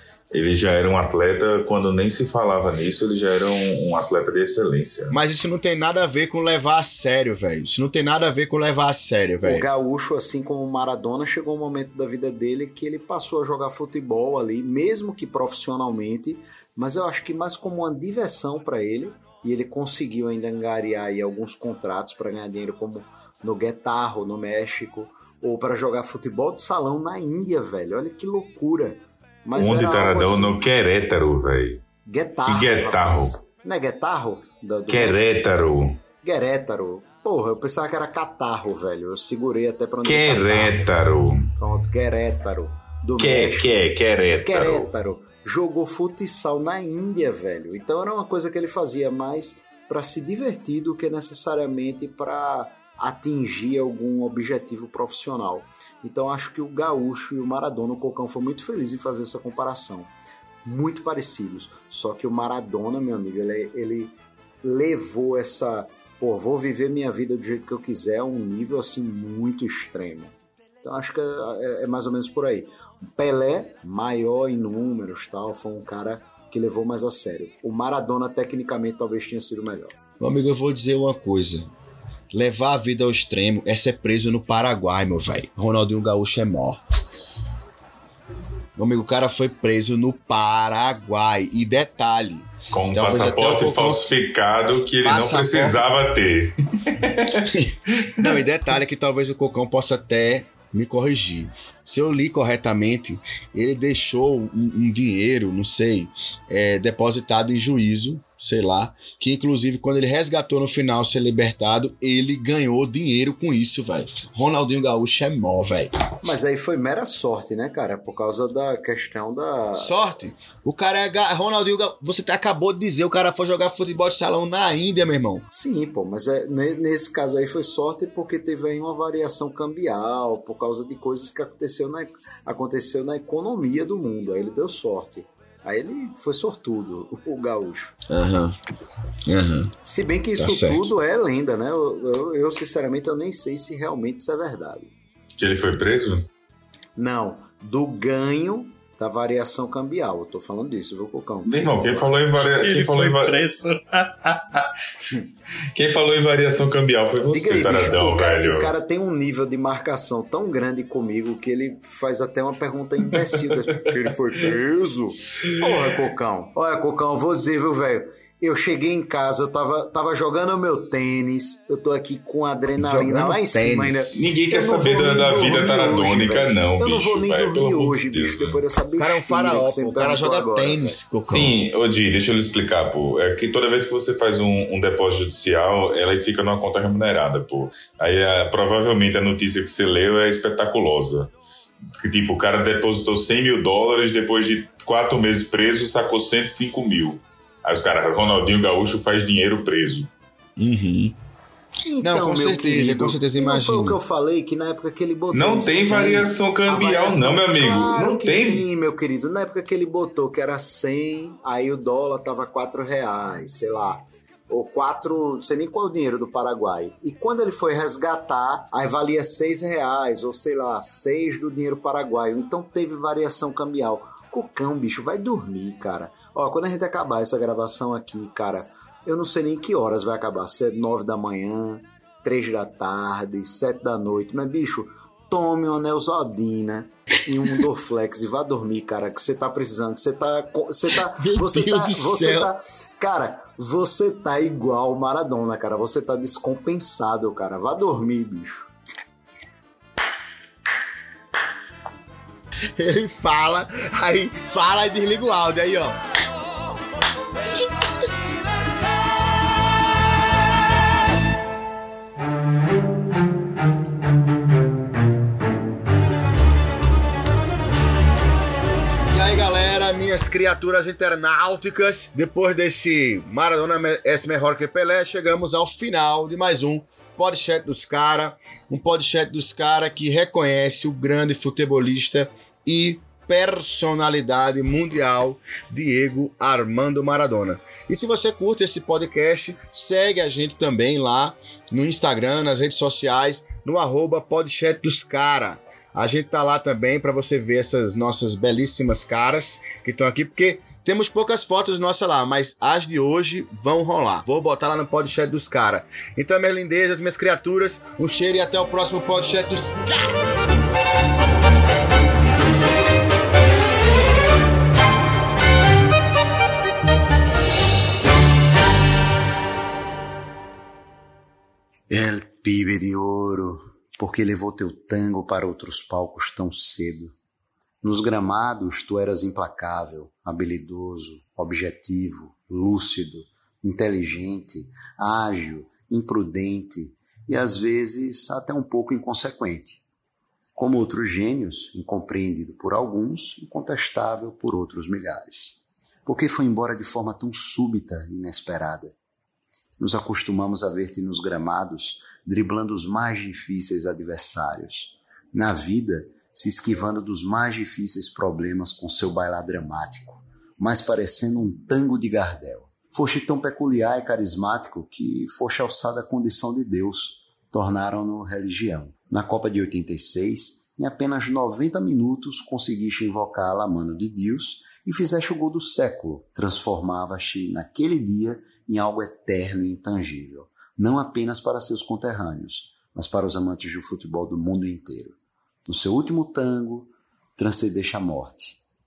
ele já era um atleta, quando nem se falava nisso, ele já era um, um, atleta de excelência. Mas isso não tem nada a ver com levar a sério, velho. Isso não tem nada a ver com levar a sério, velho. O Gaúcho, assim como o Maradona, chegou um momento da vida dele que ele passou a jogar futebol ali, mesmo que profissionalmente, mas eu acho que mais como uma diversão para ele. E ele conseguiu ainda angariar aí alguns contratos para ganhar dinheiro, como no Guetarro, no México, ou para jogar futebol de salão na Índia, velho. Olha que loucura. Mas Onde Taradão assim, no Querétaro, velho. Guetarro. Que guetarro? Não é guetarro? Do, do Querétaro. Querétaro. Porra, eu pensava que era catarro, velho. Eu segurei até pra onde Querétaro. Pronto, Querétaro. Do que, México. que, Querétaro. Querétaro. Jogou futsal na Índia, velho. Então era uma coisa que ele fazia mais para se divertir do que necessariamente para atingir algum objetivo profissional. Então acho que o Gaúcho e o Maradona, o Cocão foi muito feliz em fazer essa comparação. Muito parecidos. Só que o Maradona, meu amigo, ele, ele levou essa. Pô, vou viver minha vida do jeito que eu quiser a um nível assim muito extremo. Então acho que é, é, mais ou menos por aí. O Pelé, maior em números, tal, foi um cara que levou mais a sério. O Maradona, tecnicamente, talvez tenha sido melhor. Meu amigo, eu vou dizer uma coisa. Levar a vida ao extremo é ser preso no Paraguai, meu velho. Ronaldinho Gaúcho é morto. Meu amigo, o cara foi preso no Paraguai. E detalhe. Com um Talvez até passaporte Cocão- falsificado que ele não Passaporte- precisava ter. Não, e detalhe que talvez o Cocão possa até me corrigir. Se eu li corretamente, ele deixou um, um dinheiro, não sei, é, depositado em juízo, sei lá, que inclusive quando ele resgatou no final ser libertado, ele ganhou dinheiro com isso, velho. Ronaldinho Gaúcho é mó, velho. Mas aí foi mera sorte, né, cara? Por causa da questão da. Sorte. O cara é ga- Ronaldinho Gaúcho. Você acabou de dizer, o cara foi jogar futebol de salão na Índia, meu irmão. Sim, pô, mas é, ne- nesse caso aí foi sorte porque teve aí uma variação cambial, por causa de coisas que aconteceu na, aconteceu na economia do mundo. Aí ele deu sorte. Aí ele foi sortudo, o gaúcho. Aham. Aham. Se bem que Tá isso certo. tudo é lenda, né? Eu, eu- eu, sinceramente, eu nem sei se realmente isso é verdade. Que ele foi preso? Não, do ganho da variação cambial. Eu tô falando disso, viu, Cocão? Meu irmão, quem falou em, varia... quem falou em, preso. quem falou em variação cambial foi você, aí, bicho, taradão, o, cara, velho. o cara tem um nível de marcação tão grande comigo que ele faz até uma pergunta imbecil. que ele foi preso? Porra, Cocão. Olha, Cocão, eu vou dizer, viu, velho? Eu cheguei em casa, eu tava, tava jogando meu tênis, eu tô aqui com a adrenalina Jogando lá em cima ainda. Ninguém quer Eu saber da, da vida taradônica, hoje, não, Eu não bicho. vou nem velho, dormir hoje, de Deus, bicho, velho. depois dessa O cara é um faraó, O cara joga agora, tênis, Cocão. Sim, Odi, deixa eu lhe explicar, pô. É que toda vez que você faz um, um depósito judicial, ela fica numa conta remunerada, pô. Aí a- provavelmente a notícia que você leu é espetaculosa. Que tipo, o cara depositou 100 mil dólares, depois de quatro meses preso, sacou 105 mil. Aí os caras, Ronaldinho Gaúcho faz dinheiro preso. Uhum. Então, Não, com meu certeza, querido, com certeza, Não foi imagino. o que eu falei, que na época que ele botou. Não em tem 100, variação cambial, variação- não, meu amigo. Claro não que tem. Sim, meu querido. Na época que ele botou que era 100, aí o dólar tava 4 reais, sei lá. Ou 4, não sei nem qual é o dinheiro do Paraguai. E quando ele foi resgatar, aí valia 6 reais, ou sei lá, 6 do dinheiro paraguaio. Então teve variação cambial. Cocão, bicho, vai dormir, cara. Ó, quando a gente acabar essa gravação aqui, cara, eu não sei nem que horas vai acabar. Se é 9 da manhã, 3 da tarde, 7 da noite. Mas, bicho, tome uma Neusaldina e um Dorflex e vá dormir, cara, que você tá precisando. Você tá. Você tá. Você tá. Você tá. Cara, você tá igual o Maradona, cara. Você tá descompensado, cara. Vá dormir, bicho. Ele fala, aí fala e desliga o áudio aí, ó. Criaturas internauticas, depois desse Maradona é melhor que Pelé, chegamos ao final de mais um podcast dos cara, um podcast dos cara que reconhece o grande futebolista e personalidade mundial Diego Armando Maradona. E se você curte esse podcast, segue a gente também lá no Instagram, nas redes sociais, no arroba podcast dos cara. A gente tá lá também para você ver essas nossas belíssimas caras que estão aqui, porque temos poucas fotos nossas lá, mas as de hoje vão rolar. Vou botar lá no podcast dos cara. Então, minhas lindezas, minhas criaturas, um cheiro e até o próximo podcast dos cara. El pibe de ouro, porque levou teu tango para outros palcos tão cedo. Nos gramados tu eras implacável, habilidoso, objetivo, lúcido, inteligente, ágil, imprudente e às vezes até um pouco inconsequente. Como outros gênios, incompreendido por alguns, incontestável por outros milhares. Porque foi embora de forma tão súbita e inesperada? Nos acostumamos a ver-te nos gramados, driblando os mais difíceis adversários. Na vida, se esquivando dos mais difíceis problemas com seu bailar dramático, mas parecendo um tango de Gardel. Foste tão peculiar e carismático que foste alçado à condição de Deus, tornaram-no religião. Na Copa de 86, em apenas 90 minutos conseguiste invocar a mano de Deus e fizeste o gol do século. Transformavas-te naquele dia em algo eterno e intangível. não apenas para seus conterrâneos, mas para os amantes do futebol do mundo inteiro. No seu último tango, transcendeste a morte,